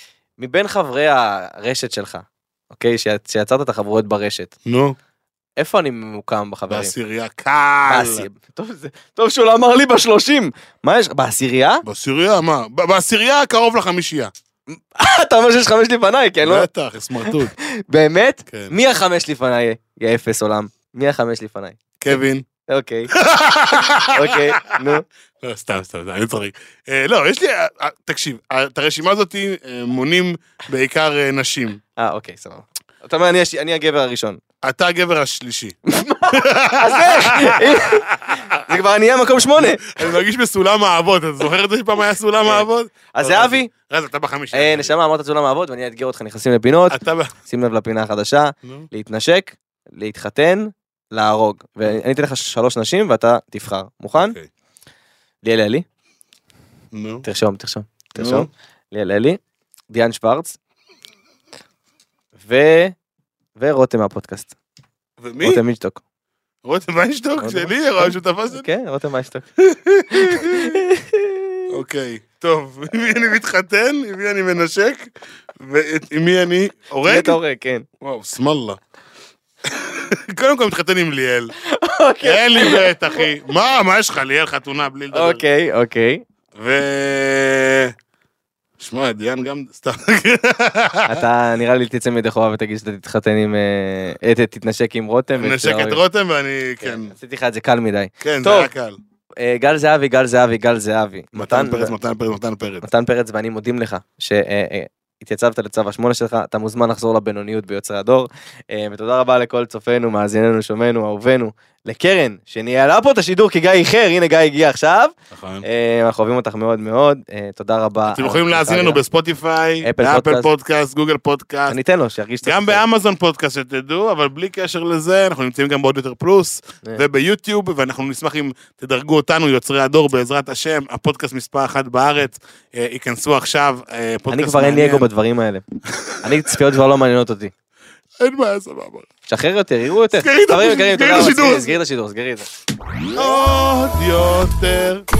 מבין חברי הרשת שלך, אוקיי? שיצ- שיצרת את החברויות ברשת. נו, איפה אני ממוקם בחברים? בעשירייה, קל. בעשי- טוב, זה- טוב שהוא לא אמר לי בשלושים. מה יש? בעשירייה? בעשירייה, מה? ב- בעשירייה קרוב לחמישייה. אתה אומר שיש חמש לפניי, כי אני לא... בטח, סמרטוט. באמת? כן. מי החמש לפניי? יא אפס עולם. מי החמש לפניי? קווין. אוקיי. אוקיי, נו. לא, סתם, סתם, סתם, אני צוחק. אה, לא, יש לי... אה, אה, תקשיב, אה, את הרשימה הזאת אה, מונים בעיקר אה, נשים. אה, אוקיי, סבבה. אתה אומר, אני הש- אני הגבר הראשון. אתה הגבר השלישי. אז איך? זה כבר נהיה מקום שמונה. אני מרגיש בסולם האבות, אתה זוכר את זה שפעם היה סולם האבות? אז זה אבי. רז, אתה בחמישייה. כן. אה, נשמה, אמרת סולם העבוד, ואני אאתגר אותך, נכנסים לפינות, אתה ב... שים לב לפינה החדשה, נו, להתנשק, להתחתן, להרוג. ואני אתן לך שלוש נשים ואתה תבחר. מוכן? אוקיי. ליאל אלי, נו. תרשום, תרשום. נו. תרשום. ליאל אלי, דיאן שוורץ, ו... ורותם מהפודקאסט. ומי? רותם מישטוק. רותם ויינשטוק רותם שלי, ויינשטוק. רואה שותפה שלי. כן, רותם מישטוק. אוקיי, טוב, עם מי אני מתחתן, עם מי אני מנשק, ועם מי אני הורג? אתה הורג, כן. וואו, שמאללה. קודם כל מתחתן עם ליאל. אוקיי. אין לי בית, אחי. מה, מה יש לך, ליאל חתונה בלי לדבר? אוקיי, אוקיי. ו... שמע, דיאן גם... סתם. אתה נראה לי תצא ידי חובה ותגיד שאתה תתחתן עם... אה, ת- תתנשק עם רותם. ואת נשק את ההורים. רותם ואני... כן. עשיתי לך את זה קל מדי. כן, זה טוב. היה קל. אה, גל זהבי, גל זהבי, גל זהבי. מתן פרץ, מתן פרץ, מתן פרץ. מתן פרץ ואני מודים לך שהתייצבת לצו השמונה שלך, אתה מוזמן לחזור לבינוניות ביוצרי הדור. אה, ותודה רבה לכל צופינו, מאזיננו, שומענו, אהובינו, לקרן, שניהלה פה את השידור כי גיא איחר, הנה גיא הגיע עכשיו. נכון. אה, אנחנו אוהבים אותך מאוד מאוד, אה, תודה רבה. אתם יכולים להאזין לנו בספוטיפיי, אפל באפל פודקאסט. פודקאסט, גוגל פודקאסט. אני אתן לו, שירגיש גם באמזון פודקאסט שתדעו, אבל בלי קשר לזה, אנחנו נמצאים גם בעוד יותר פלוס, אה. וביוטיוב, ואנחנו נשמח אם תדרגו אותנו, יוצרי הדור, בעזרת השם, הפודקאסט מספר אחת בארץ, אה, ייכנסו עכשיו, אה, פודקאסט אני מעניין. כבר אין לי אגו בדברים האלה. אני, צפיות כבר לא מעניינות אותי. אין בעיה, סבבה. שחרר יותר, יראו יותר. סגרי את חברים השידור, סגרי יקרים, תודה את רבה, השידור. סגרי- סגרי את השידור, סגרי את זה. עוד יותר.